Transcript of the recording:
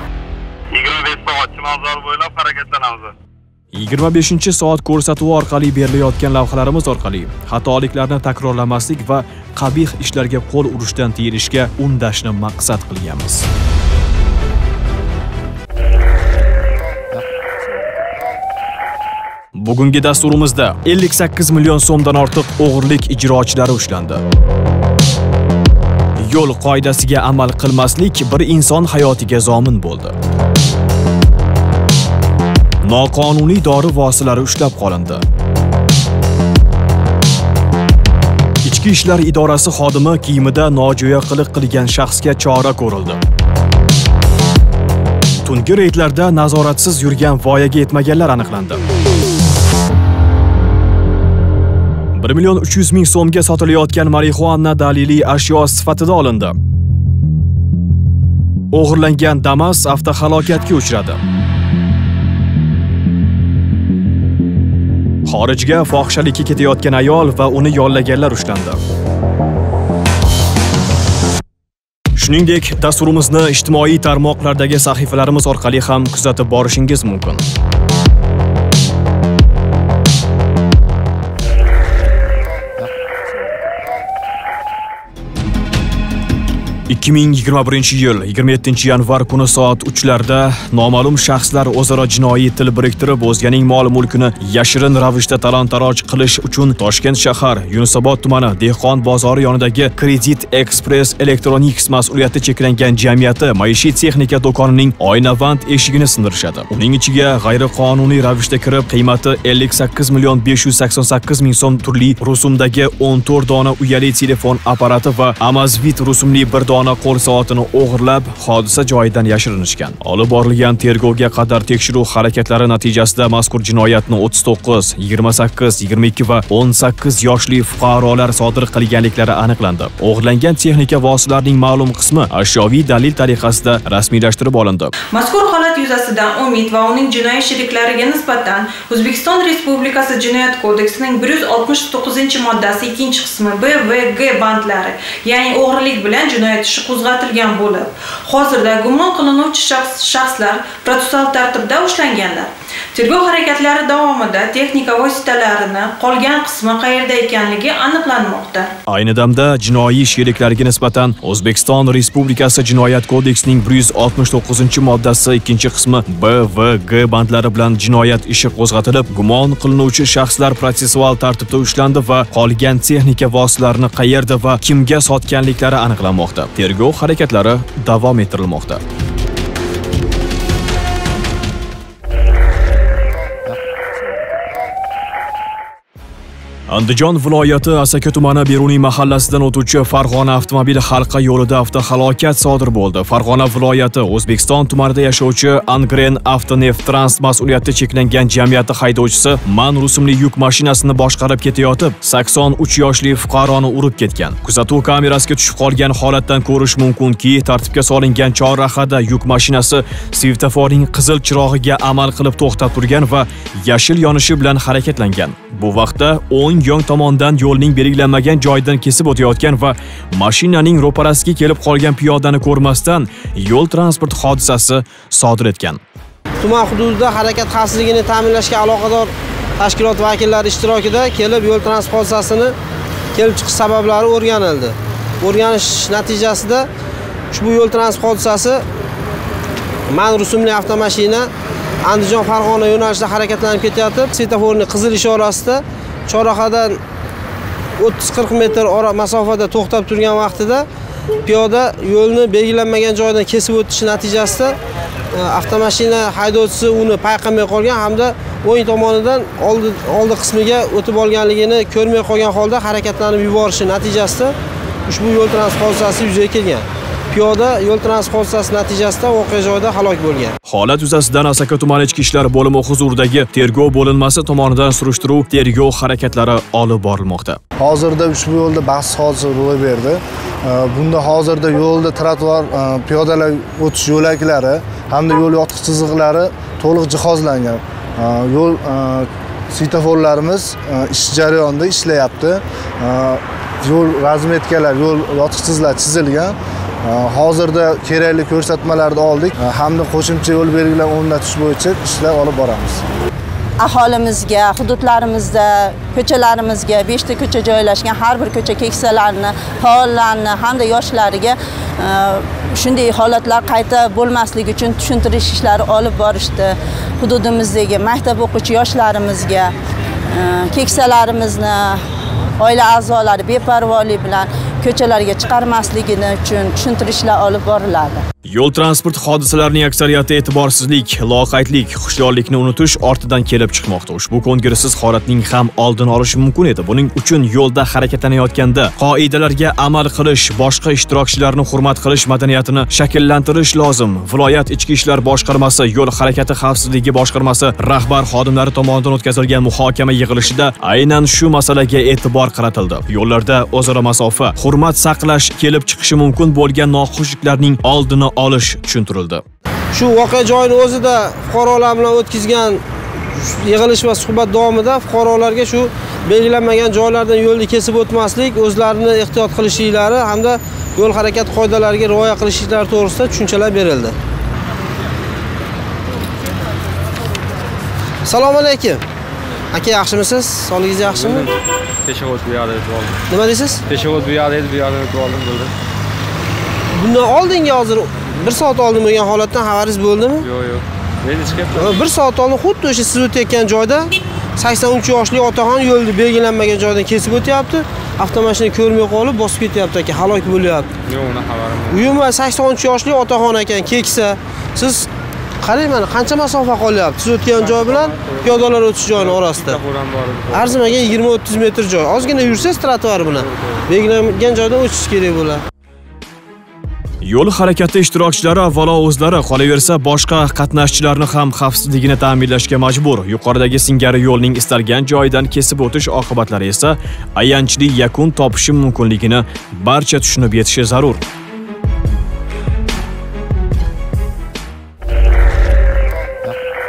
yigirma besh soat chilonzor bo'ylab harakatlanamiz 25 soat ko'rsatuvi orqali berilayotgan lavhalarimiz orqali xatoliklarni takrorlamaslik va qabih ishlarga qo'l urishdan tiyilishga undashni maqsad qilganmiz. Bugungi dasturimizda 58 million so'mdan ortiq o'g'irlik ijrochilari ushlandi yo'l qoidasiga amal qilmaslik bir inson hayotiga zomin bo'ldi. Noqonuniy dori vositalari ushlab qolindi. Ichki ishlar idorasi xodimi kiyimida nojo'ya qiliq qilgan shaxsga chora ko'rildi. Tungi reydlarda nazoratsiz yurgan voyaga yetmaganlar aniqlandi. 1 million 300 ming so'mga sotilayotgan marixuana daliliy ashyo sifatida olindi. O'g'irlangan damas avtohalokatga uchradi. Xorijga fohishalikka ketayotgan ayol va uni yollaganlar ushlandi. Shuningdek dasturimizni ijtimoiy tarmoqlardagi sahifalarimiz orqali ham kuzatib borishingiz mumkin. 2021 yil 27 yanvar kuni soat 3 larda noma'lum shaxslar o'zaro jinoiy til biriktirib o'zganing mol mulkini yashirin ravishda talon-taroj qilish uchun Toshkent shahar Yunusobod tumani Dehqon bozori yonidagi Kredit Express Electronics mas'uliyati cheklangan jamiyati maishiy texnika do'konining oynavand eshigini sindirishadi. Uning ichiga g'ayriqonuniy ravishda kirib, qiymati 58 million 588 ming so'm turli rusumdagi 14 dona uyali telefon apparati va amazvit rusumli bir dona ona qo'l soatini o'g'irlab, hodisa joyidan yashirinishgan. Olib borilgan tergovga qadar tekshiruv harakatlari natijasida mazkur jinoyatni 39, 28, 22 va 18 yoshli fuqarolar sodir qilganliklari aniqlandi. O'g'irlangan texnika vositalarining ma'lum qismi ashyoviy dalil tariqasida rasmiylashtirib olindi. Mazkur holat yuzasidan Umid va uning jinoiy sheriklariga nisbatan O'zbekiston Respublikasi Jinoyat kodeksining 169-moddasi 2-qismi B va G bandlari, ya'ni o'g'rilik bilan jinoyat ishi qo'zg'atilgan bo'lib, hozirda gumon qilinuvchi shaxslar protsessual tartibda ushlanganlar. Tergov harakatlari davomida texnika vositalarini qolgan qismi qayerda ekanligi aniqlanmoqda. Ayni damda jinoiy sheriklarga nisbatan O'zbekiston Respublikasi Jinoyat kodeksining 169-moddasi 2-qismi B va G bandlari bilan jinoyat ishi qo'zg'atilib, gumon qilinuvchi shaxslar protsessual tartibda ushlandi va qolgan texnika vositalarini qayerda va kimga sotganliklari aniqlanmoqda. Tergov harakatlari davom ettirilmoqda. Andijon viloyati Asaka tumani Beruniy mahallasidan o'tuvchi Farg'ona avtomobili halqa yo'lida avtohalokat sodir bo'ldi. Farg'ona viloyati O'zbekiston tumanida yashovchi Angren Avtoneft Trans mas'uliyati cheklangan jamiyati haydovchisi man rusumli yuk mashinasini boshqarib ketayotib, 83 yoshli fuqaroni urib ketgan. Kuzatuv kamerasiga tushib qolgan holatdan ko'rish mumkinki, tartibga solingan chorrahada yuk mashinasi svetoforning qizil chirog'iga amal qilib to'xtab turgan va yashil yonishi bilan harakatlangan. Bu vaqtda o'ng yong tomondan yo'lning belgilanmagan joyidan kesib o'tayotgan va mashinaning ro'parasiga kelib qolgan piyodani ko'rmasdan yo'l transport hodisasi sodir etgan. tuman hududida harakat xavfsizligini ta'minlashga aloqador tashkilot vakillari ishtirokida kelib yo'l transport hodisasini kelib chiqish sabablari o'rganildi. O'rganish natijasida ushbu yo'l transport hodisasi man rusumli avtomashina Andijon Farg'ona yo'nalishida harakatlanib ketayotib, svetoforni qizil ishorasida chorrahadan 30-40 metr ora masofada to'xtab turgan vaqtida piyoda yo'lni belgilanmagan joydan kesib o'tishi natijasida e, avtomashina haydovchisi uni payqamay qolgan hamda o'ng tomonidan oldi oldi qismiga o'tib olganligini ko'rmay qolgan holda harakatlanib yuborishi natijasida ushbu yo'l transport hodisasi yuzaga kelgan. Piyoda yo'l transport hodisasi natijasida voqea joyida halok bo'lgan. Holat yuzasidan Asaka tumani ichki ishlar bo'limi huzuridagi tergov bo'linmasi tomonidan surishtiruv tergov harakatlari olib borilmoqda. Hozirda ushbu yo'lda bahs hodisa ro'y berdi. Bunda hozirda yo'lda trotuar, piyodalar o'tish yo'laklari hamda yo'l yotiq chiziqlari to'liq jihozlangan. yo'l svetoforlarimiz ish jarayonida ishlayapti yo'l razmetkalar yo'l yotiqsizlar chizilgan hozirda kerakli ko'rsatmalarni oldik. Hamda qo'shimcha yo'l belgilarini o'rnatish bo'yicha ishlar olib boramiz. Aholimizga hududlarimizda ko'chalarimizga beshta ko'cha joylashgan har bir ko'cha keksalarni faollarni hamda yoshlariga shunday holatlar qayta bo'lmasligi uchun tushuntirish ishlari olib borishdi. Hududimizdagi maktab o'quvchi yoshlarimizga keksalarimizni oila a'zolari beparvolik bilan ko'chalarga chiqarmasligini uchun tushuntirishlar olib boriladi. Yo'l transport hodisalarining aksariyati e'tiborsizlik loqaydlik hushyorlikni unutish ortidan kelib chiqmoqda. Ushbu ko'ngilsiz holatning ham oldini olish mumkin edi. Buning uchun yo'lda harakatlanayotganda qoidalarga amal qilish boshqa ishtirokchilarni hurmat qilish madaniyatini shakllantirish lozim. Viloyat ichki ishlar boshqarmasi yo'l harakati xavfsizligi boshqarmasi rahbar xodimlari tomonidan o'tkazilgan muhokama yig'ilishida aynan shu masalaga e'tibor qaratildi. Yo'llarda o'zaro masofa hurmat saqlash kelib chiqishi mumkin bo'lgan noxushliklarning oldini olish tushuntirildi. Shu voqea joyini o'zida fuqarolar bilan o'tkazgan yig'ilish va suhbat davomida fuqarolarga shu belgilanmagan joylardan yo'lni kesib o'tmaslik o'zlarini ehtiyot qilishliklari hamda yo'l harakati qoidalariga rioya qilishliklari to'g'risida tushunchalar berildi. Assalomu alaykum. Aka yaxshimisiz? Sog'ligingiz yaxshimi? Peshobod bu yoqda o'tib oldim. Nima deysiz? Peshobod bu yoqda edi bu yoqdan o'tib oldim bo'ldi bundan oldingi hozir bir soat oldin bo'lgan holatdan xabaringiz bo'ldimi? Yo'q yo'q. Endi chiqyapman bir soat oldin xuddi o'sha siz o'tayotgan joyda sakson uch yoshli otaxon yo'lni belgilanmagan joydan kesib o'tyapti. Avtomashina ko'rmay qolib bosib ketyapti aka halok bo'lyapti. Yo'q unaqa xabarim yo'q. Umuman sakson uch yoshli otaxon ekan keksa. Siz qarang mana qancha masofa qolyapti? Siz o'tgan joy bilan piyodalar o'tish joyini orasida. Arzimagan yigirma o'ttiz metr joy. Ozgina yursangiz trotuar bilan belgilangan joydan o'tishingiz kerak bo'ladi. Yo'l harakati ishtirokchilari avvalo o'zlari qolaversa boshqa qatnashchilarni ham xavfsizligini ta'minlashga majbur. Yuqoridagi singari yo'lning istalgan joyidan kesib o'tish oqibatlari esa ayanchli yakun topishi mumkinligini barcha tushunib yetishi zarur.